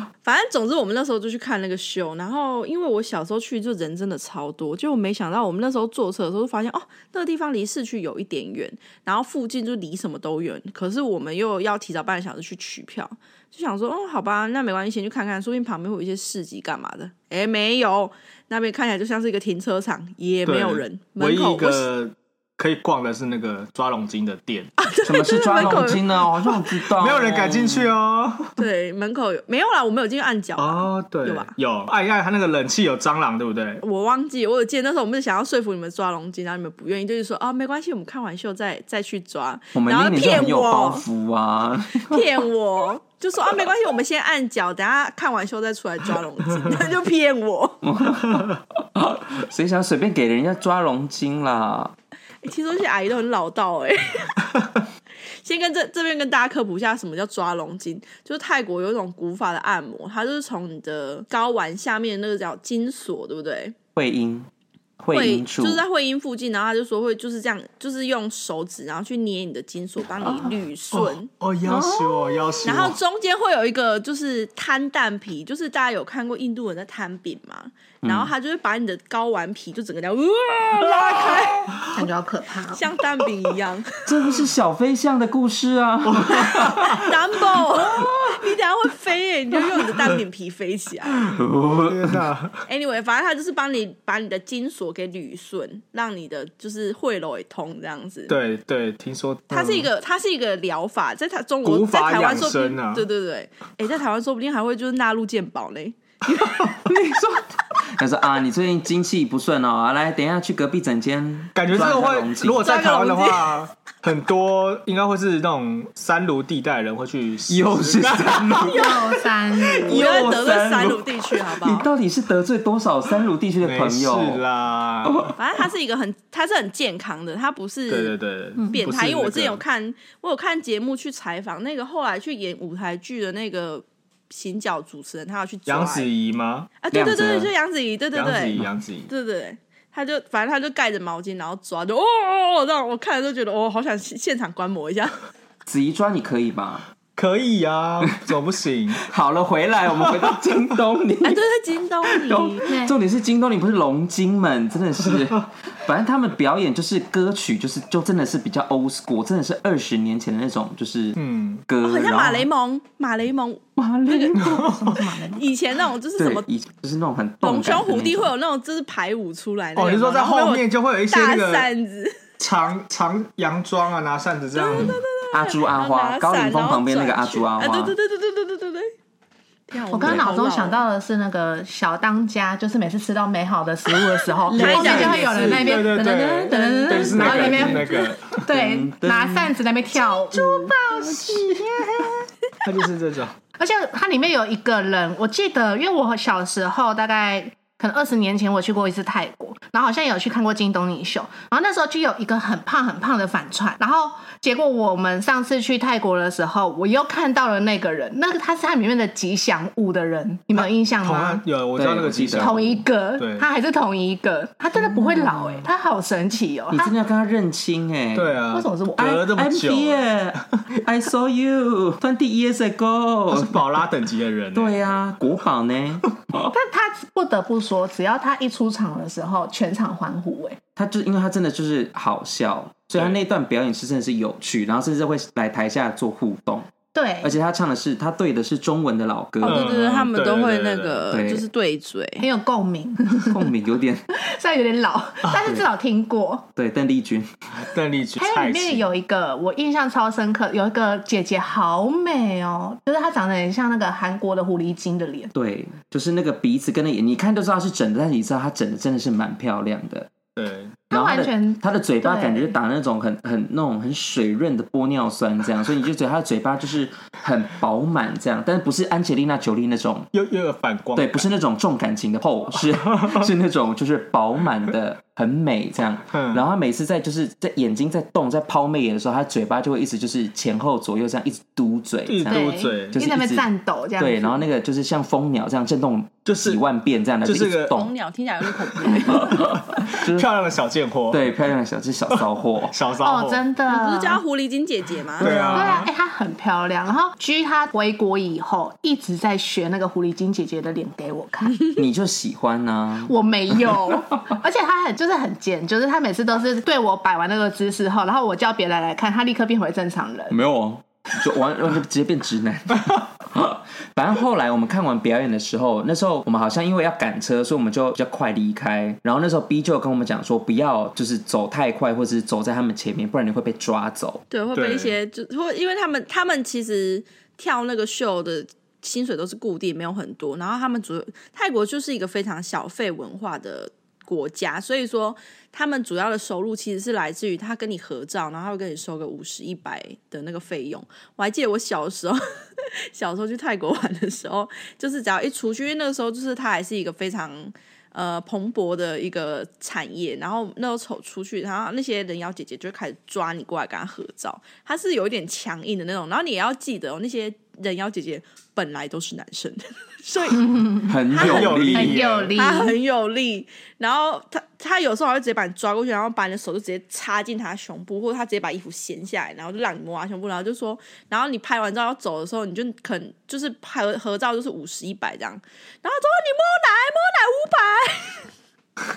反正总之我们那时候就去看那个秀，然后因为我小时候去就人真的超多，就我没想到我们那时候坐车的时候就发现哦，那个地方离市区有一点远，然后附近就离什么都远，可是我们又要提早半个小时去取票，就想说哦，好吧，那没关系，先去看看，说不定旁边会有一些市集干嘛的。哎，没有，那边看起来就像是一个停车场，也没有人，对唯门一口一个可以逛的是那个抓龙筋的店，什么是抓龙筋呢？我好像知道，没有人敢进去。哦。 对门口有没有啦？我们有进去按脚啊。哦，对，有吧有按一按，它那个冷气有蟑螂，对不对？我忘记，我有记得那时候我们是想要说服你们抓龙筋，然后你们不愿意，就是说啊没关系，我们看完秀再再去抓，我们然那后年就骗很有包 我，袱啊，骗我，就说啊没关系，我们先按脚，等下看完秀再出来抓龙筋， 他就骗我。嗯谁想随便给人家抓龙筋啦？欸听说这些阿姨都很老道哎、 先跟这这边跟大家科普一下，什么叫抓龙筋？就是泰国有一种古法的按摩，它就是从你的睾丸下面那个叫筋索，对不对？会阴，会会阴处就是啊在会阴附近，然后他就说会就是这样，就是用手指然后去捏你的筋索，帮你捋顺。哦，要死我，要哦死然后我！中间会有一个就是摊蛋皮，就是大家有看过印度人在摊饼嘛，然后他就会把你的睾丸皮就整个这样哇拉开，感觉好可怕、哦。像蛋饼一样。这不是小飞象的故事啊！ Dumbo，你等一下会飞耶，你就用你的蛋饼皮飞起来。天哪， Anyway，反正他就是帮你把你的筋索给捋顺，让你的就是会瘘也通这样子。对对，听说嗯它是一个，它是一个疗法，在台中古国在法台湾养说不定生啊对对对，哎、在台湾说不定还会就是纳入健保嘞。你说， 他说啊，你最近精气不顺哦，啊来，等一下去隔壁诊间，感觉这个会，如 果在台湾的抓话，很多应该会是那种三卢地带人会去试试，又是三乳，六三五，不要得罪三三乳鲁地区，好 不你好？到底是得罪多少三乳地区的没朋事友？啦。反正它是一个很，它是很健康的，它不是对对对，变不是态，因为我那之前有个看，我有看节目去采访那个后来去演舞台剧的那个行脚主持人，他要去抓杨子怡吗？啊，对对亮对，子就杨子怡，对对杨子怡，对，杨子怡，对对对。他就反正他就盖着毛巾，然后抓就哦哦哦，让我看了就觉得哦，好想现现场观摩 一下。子怡抓你可以吧？可以啊，怎么不行？好了，回来我们回到京东里。 哎，对对，京东东尼，对 重点是京东里不是龙精们，真 的是，反正他们表演就是歌曲，就是就真的是比较 old school，真的是二十年前的那种，就是嗯，歌，很哦像然后马雷蒙，马雷蒙马雷蒙，以前那种就是什对么，以就是那种很动龙感兄的虎弟那会种有那种就是排舞出来的，哦，你说在然后有面就会有一些大那个扇子，长长洋装啊，拿扇子这样。阿朱阿然后花，拿高凌伞风然后旁边那个转阿朱阿圈啊花对，对对对对对对对对。天啊我刚刚脑中想，到的是那个小当家，就是每次吃到美好的食物的时候，后来面就讲会有人那边对噔对噔对噔噔对，噔是噔，然那后个那是那边个，对噔拿扇子在那边跳舞，他就是这种。而且它里面有一个人，我记得，因为我小时候大概可能二十年前我去过一次泰国，然后好像有去看过金东尼秀，然后那时候就有一个很胖很胖的反串，然后结果我们上次去泰国的时候，我又看到了那个人，那个他是他里面的吉祥物的人，你们有印象同吗样？有，我知道那个对吉我记得祥同一个对，他还是同一个，他真的不会老哎、他好神奇哦、你他真的要跟他认亲哎？对。啊，为什么是我隔了这么 I'm 久，啊 here, I saw you twenty years 他是 ago。宝拉等级的人。对呀、啊，国宝 呢？但他不得不说，只要他一出场的时候，全场欢呼哎、他就因为他真的就是好笑，所以他那段表演是真的是有趣，然后甚至会来台下做互动，对，而且他唱的是他对的是中文的老歌，对哦对对，嗯他们都会对那个对对对就是对嘴，很有共鸣，共鸣有点 虽然有点老，啊但是至少听过。对邓丽君，邓丽君、还有蔡里面琴，有一个我印象超深刻，有一个姐姐好美哦，就是她长得很像那个韩国的狐狸精的脸，对，就是那个鼻子跟那眼，你看就知道是整的，但是你知道他整的真的是蛮漂亮的。对，然后她他完全的他的嘴巴对感觉就打那种很很那种很水润的玻尿酸这样，所以你就觉得他的嘴巴就是很饱满这样，但是不是安吉丽娜裘丽那种，又又有反光，对，不是那种重感情的厚，是 是那种就是饱满的很美这样。嗯然后他每次在就是在眼睛在动在抛媚眼的时候，他嘴巴就会一直就是前后左右这样一直嘟嘴这一直样嘟。对，嘟嘴一就是直在那一边直颤抖这样子。对，然后那个就是像蜂鸟这样震动就是几万遍这样的，就是一直个红动，鸟听起来有点恐怖，就是漂亮的小贱货，，，对漂亮的小这小骚货小骚哦，货，真的，不是叫狐狸精姐姐吗？对对啊啊，，哎、她很漂亮。然后 G 她回国以后一直在学那个狐狸精姐姐的脸给我 看，你就喜欢啊呢、我没有，而且他很就是很贱，就是他每次都是对我摆完那个姿势后，然后我叫别人来看，他立刻变回正常人。没有啊，就完完全直接变直男。 反正后来我们看完表演的时候，那时候我们好像因为要赶车，所以我们就比较快离开。然后那时候 B 就跟我们讲说，不要就是走太快，或是走在他们前面，不然你会被抓走。对，会被对一些就或因为他们他们其实跳那个秀的薪水都是固定，没有很多。然后他们主泰国就是一个非常小费文化的国家，所以说他们主要的收入其实是来自于他跟你合照，然后他会跟你收个五十一百的那个费用。我还记得我小时候 小时候去泰国玩的时候，就是只要一出去，因为那个时候就是它还是一个非常。呃蓬勃的一个产业，然后那时候走出去，然后那些人妖姐姐就开始抓你过来跟她合照，她是有一点强硬的那种，然后你也要记得哦，那些人妖姐姐本来都是男生， 所以很很有有力力，很有力，她很有力，然后她她有时候还会直接把你抓过去，然后把你的手就直接插进她的胸部，或者她直接把衣服掀下来，然后就让你摸她胸部，然后就说，然后你拍完照要走的时候，你就可能就是拍合合照就是五十一百这样，然后说你摸奶摸奶五百。